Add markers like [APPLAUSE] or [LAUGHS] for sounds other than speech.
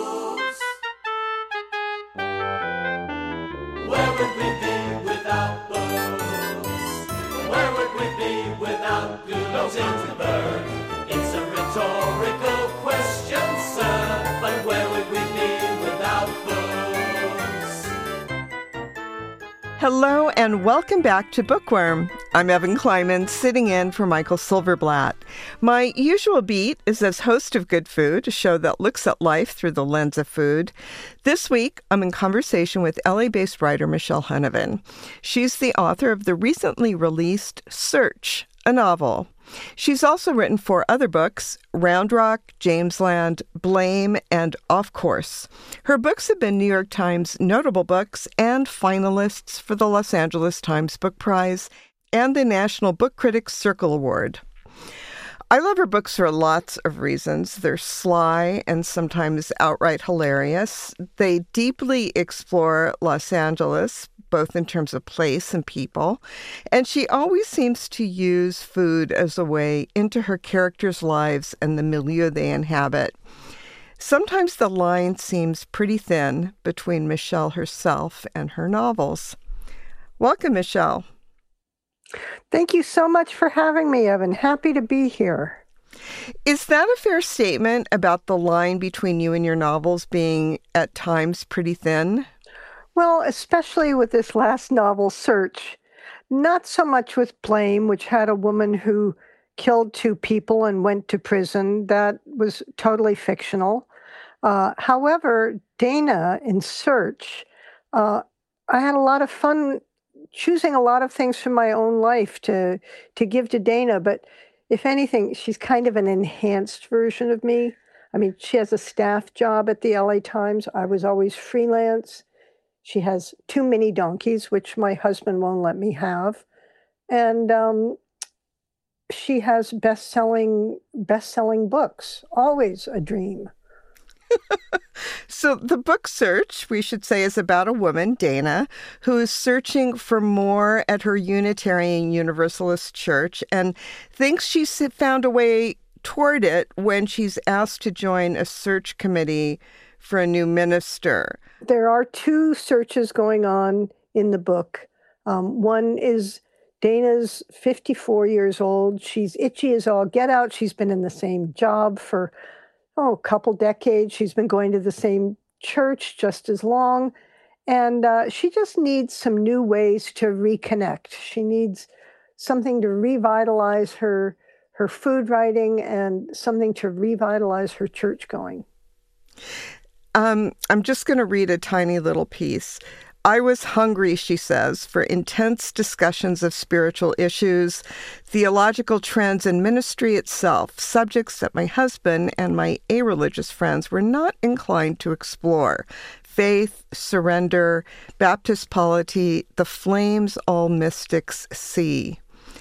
would we be without books? Where would we be without? It's Hello and welcome back to Bookworm. I'm Evan Kleiman, sitting in for Michael Silverblatt. My usual beat is as host of Good Food, a show that looks at life through the lens of food. This week, I'm in conversation with LA based writer Michelle Huneven. She's the author of the recently released Search, a novel. She's also written four other books Round Rock, Jamesland, Blame, and Off Course. Her books have been New York Times notable books and finalists for the Los Angeles Times Book Prize and the National Book Critics Circle Award. I love her books for lots of reasons. They're sly and sometimes outright hilarious. They deeply explore Los Angeles, both in terms of place and people. And she always seems to use food as a way into her characters' lives and the milieu they inhabit. Sometimes the line seems pretty thin between Michelle herself and her novels. Welcome, Michelle. Thank you so much for having me, Evan. Happy to be here. Is that a fair statement about the line between you and your novels being at times pretty thin? Well, especially with this last novel, Search, not so much with Blame, which had a woman who killed two people and went to prison. That was totally fictional. Uh, however, Dana in Search, uh, I had a lot of fun choosing a lot of things from my own life to to give to Dana, but if anything, she's kind of an enhanced version of me. I mean, she has a staff job at the LA Times. I was always freelance. She has two mini donkeys, which my husband won't let me have, and um, she has best-selling best-selling books. Always a dream. [LAUGHS] so, the book search, we should say, is about a woman, Dana, who is searching for more at her Unitarian Universalist church and thinks she's found a way toward it when she's asked to join a search committee for a new minister. There are two searches going on in the book. Um, one is Dana's 54 years old. She's itchy as all get out. She's been in the same job for oh, a couple decades. She's been going to the same church just as long. And uh, she just needs some new ways to reconnect. She needs something to revitalize her her food writing and something to revitalize her church going. Um, I'm just going to read a tiny little piece. I was hungry, she says, for intense discussions of spiritual issues, theological trends, and ministry itself, subjects that my husband and my a religious friends were not inclined to explore. Faith, surrender, Baptist polity, the flames all mystics see.